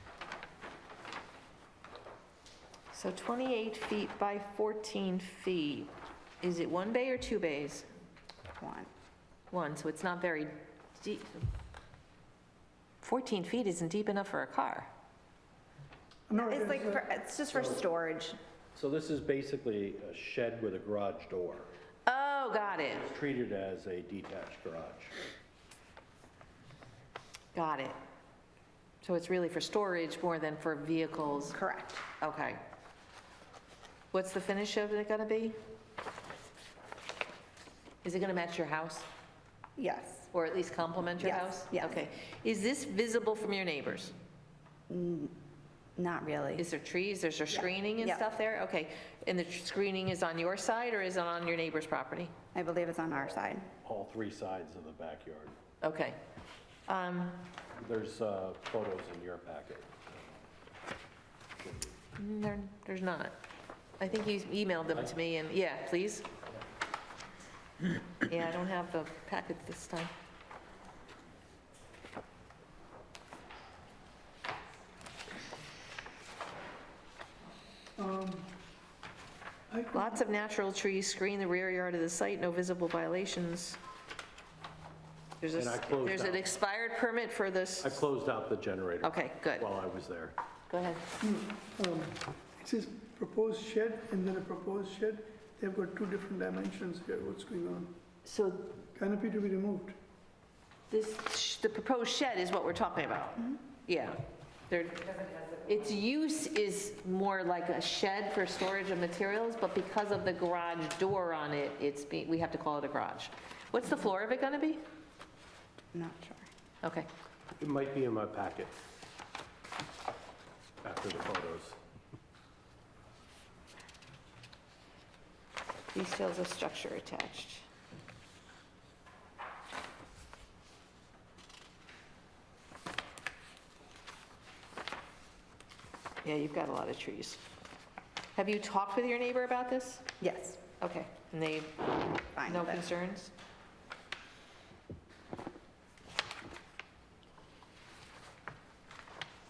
So 28 feet by 14 feet, is it one bay or two bays? One. One, so it's not very deep. 14 feet isn't deep enough for a car. No, It's like, for- it's just for storage. So this is basically a shed with a garage door, Oh, got it, treated as a detached garage. got it. So it's really for storage more than for vehicles? Correct. Okay. What's the finish of it gonna be? Is it gonna match your house, Yes. or at least complement your Yes, house? yes. Okay. Is this visible from your neighbors? Not really. Is there trees, there's there screening and yeah. stuff there? Okay. And the tr- screening is on your side, or is it on your neighbor's property? I believe it's on our side. All three sides of the backyard. Okay. Um, There's uh, photos in your packet. mm, there- There's not. I think you emailed them to me, and, yeah, please. Yeah, I don't have the packet this time. Lots of natural trees screen the rear yard of the site, no visible violations. There's And I a, closed there's an out. expired permit for this, I closed out the generator. Okay, good. While I was there. go ahead. It says proposed shed and then a proposed shed. They've got two different dimensions here. What's going on? So Canopy to be removed. this, sh- the proposed shed is what we're talking about? Yeah. There- Its use is more like a shed for storage of materials, but because of the garage door on it, it's, be- we have to call it a garage. What's the floor of it going to be? I'm not sure. Okay. It might be in my packet after the photos. Details of structure attached. Yeah, you've got a lot of trees. Have you talked with your neighbor about this? Yes, Okay, and they, fine no with it. concerns?